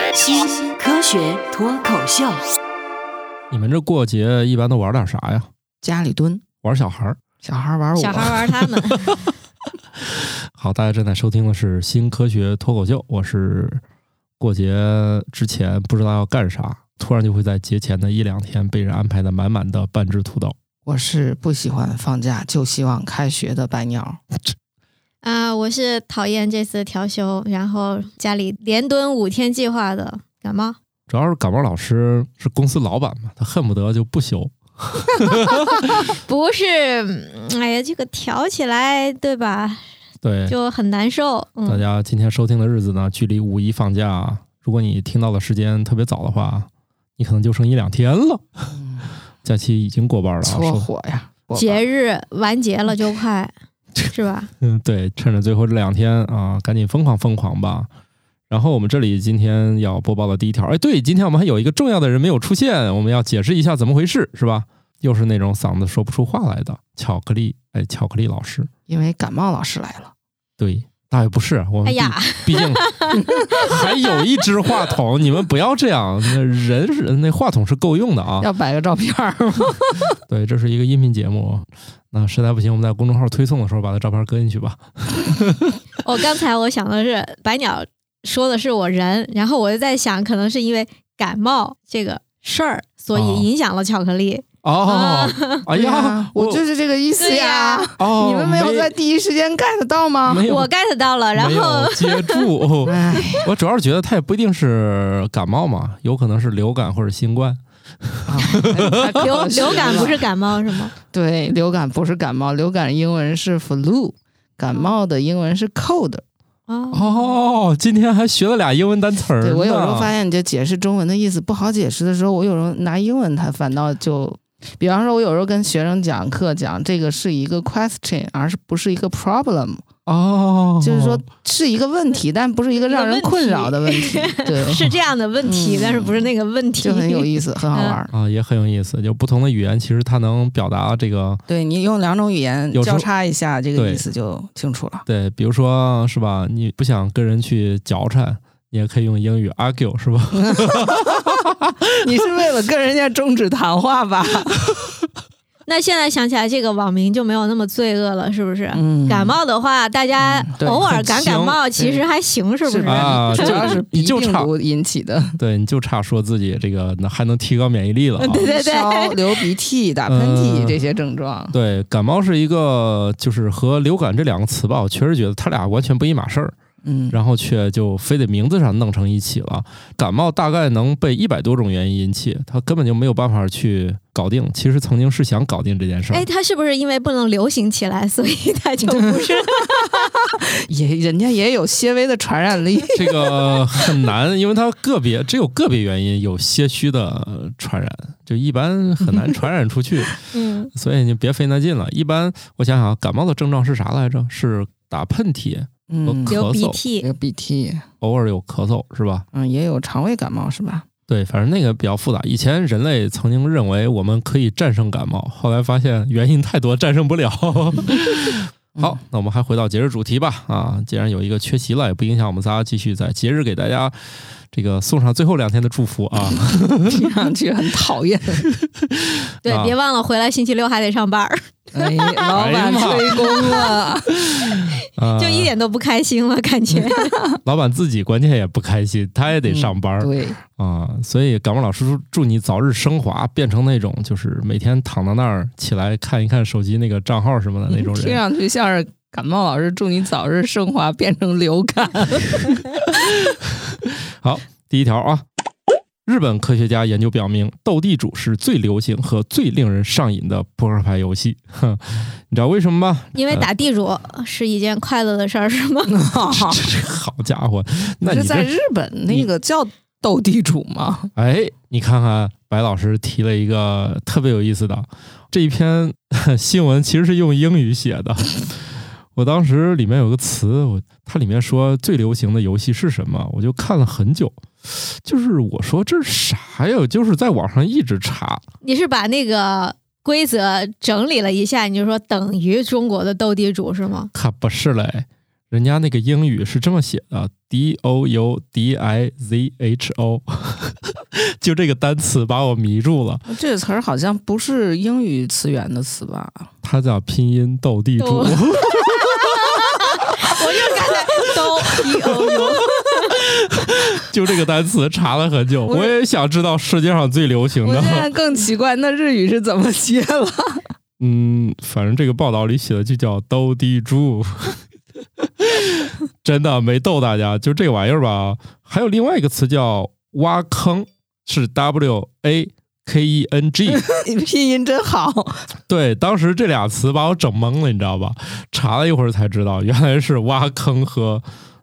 新科学脱口秀，你们这过节一般都玩点啥呀？家里蹲，玩小孩儿。小孩哦玩我，小孩玩他们，好，大家正在收听的是新科学脱口秀，我是过节之前不知道要干啥，突然就会在节前的一两天被人安排的满满的半只土豆。我是不喜欢放假，就希望开学的白鸟。啊、我是讨厌这次调休，然后家里连蹲五天计划的感冒。主要是感冒老师是公司老板嘛，他恨不得就不休。不是，嗯哎呀，这个调起来对吧，对，就很难受。大嗯，家今天收听的日子呢，距离五一放假，如果你听到的时间特别早的话，你可能就剩一两天了。嗯，假期已经过半了啊，搓收火呀！我节日完结了就 快，是吧？嗯，对，趁着最后这两天啊，赶紧疯狂疯狂吧。然后我们这里今天要播报的第一条，哎，对，今天我们还有一个重要的人没有出现，我们要解释一下怎么回事，是吧？又是那种嗓子说不出话来的巧克力，哎，巧克力老师，因为感冒老师来了，对，那也不是我们哎毕，呀，毕竟还有一只话筒，你们不要这样，那人是那话筒是够用的啊。要摆个照片儿吗？对，这是一个音频节目，那实在不行，我们在公众号推送的时候把他照片搁进去吧。我刚才我想的是白鸟说的是我人，然后我就在想，可能是因为感冒这个事儿，所哦以影响了巧克力。哦，哎对啊呀，我就是这个意思对呀哦，你们没有在第一时间 get 到吗？没有我 get 到了，然没 后 有接住、哎，我主要是觉得他也不一定是感冒嘛，有可能是流感或者新冠。啊太可流惜了流感不是感冒是吗？对，流感不是感冒，流感英文是 flu，感冒的英文是 cold。哦，哦，今天还学了俩英文单词儿。嗯对我有时候发，现，你就解释中文的意思不好解释的时候，我有时候拿英文，它反倒就，比方说，我有时候跟学生讲课讲这个是一个 question，而是不是一个 problem，、哦，就是说是一个问题，但不是一个让人困扰的问 题。对，是这样的问题，嗯但是不是那个问题？就很有意思，很好玩儿。啊，也很有意思，就不同的语言其实它能表达这个。对你用两种语言有时候交叉一下，这个对意思就清楚 了。对，比如说是吧，你不想跟人去矫缠，你也可以用英语 argue 是吧？你是为了跟人家终止谈话吧？ 那现在想起来，这个网名就没有那么罪恶了，是不是？嗯，感冒的话，大家对偶尔很感轻感冒其实对还行，是不是是？啊吧？主要是你鼻就病差毒引起的。对，你就差说自己这个那还能提高免疫力了、啊。对对对烧、流鼻涕、打喷嚏嗯这些症 状。对，感冒是一个，就是和流感这两个词吧，我确实觉得它俩完全不一码事儿，嗯，然后却就非得名字上弄成一起了。感冒大概能被一百多种原因引起，它根本就没有办法去搞定。其实曾经是想搞定这件事儿哎，，他是不是因为不能流行起来，所以他就不 是？也人家也有些微的传染 力。这个很难，因为它个别只有个别原因有些许的呃传染，就一般很难传染出去，嗯，所以你别费那劲了。一般我想想，感冒的症状是啥来着？是打喷嚏，嗯，咳流鼻嗽涕。有鼻涕，偶尔有咳嗽，是吧？嗯，也有肠胃感冒是吧？对，反正那个比较复杂。以前人类曾经认为我们可以战胜感冒，后来发现原因太多，战胜不了。 嗯好，那我们还回到节日主题吧。啊，既然有一个缺席了，也不影响我们仨继续在节日给大家这个送上最后两天的祝福啊。 听上去很讨 厌。对啊，别忘了回来星期六还得上班儿，哎，老哎呀板妈催工了，啊就一点都不开心了，感觉。嗯老板自己关键也不开心，他也嗯得上班儿对，啊、所以感冒老师祝祝你早日升华，变成那种就是每天躺到那儿起来看一看手机那个账号什么的嗯那种听人。上去像是感冒老师祝你早日升华，变成流感。第一条啊，日本科学家研究表明，斗地主是最流行和最令人上瘾的扑克牌游戏。 哼，你知道为什么吗？呃 因为打地主是一件快乐的事儿，是 吗？好家伙， 那是你在这日本那个叫斗地主吗？哎，你看看白老师提了一个特别有意思的这一篇 新闻，其实是用英语写的。我当时里面有个词，我它里面说最流行的游戏是什么，我就看了很久，就是我说这是啥呀？就是在网上一直查，你是把那个规则整理了一下，你就说等于中国的斗地主是吗？可不是嘞，人家那个英语是这么写的：D O U D I Z H O，就这个单词把我迷住了。这个词儿好像不是英语词源的词吧？它叫拼音斗地主斗，我就刚才都 D O U， 就这个单词查了很久，我我也想知道世界上最流行我现的。在更奇怪，那日语是怎么接了？ 嗯，反正这个报道里写的就叫斗地主。 真的没逗大家，就这玩意儿吧。还有另外一个词叫挖坑，是 W A K E N G。你拼音真好，对，当时这俩词把我整懵了，你知道吧？查了一会儿才知道，原来是挖坑和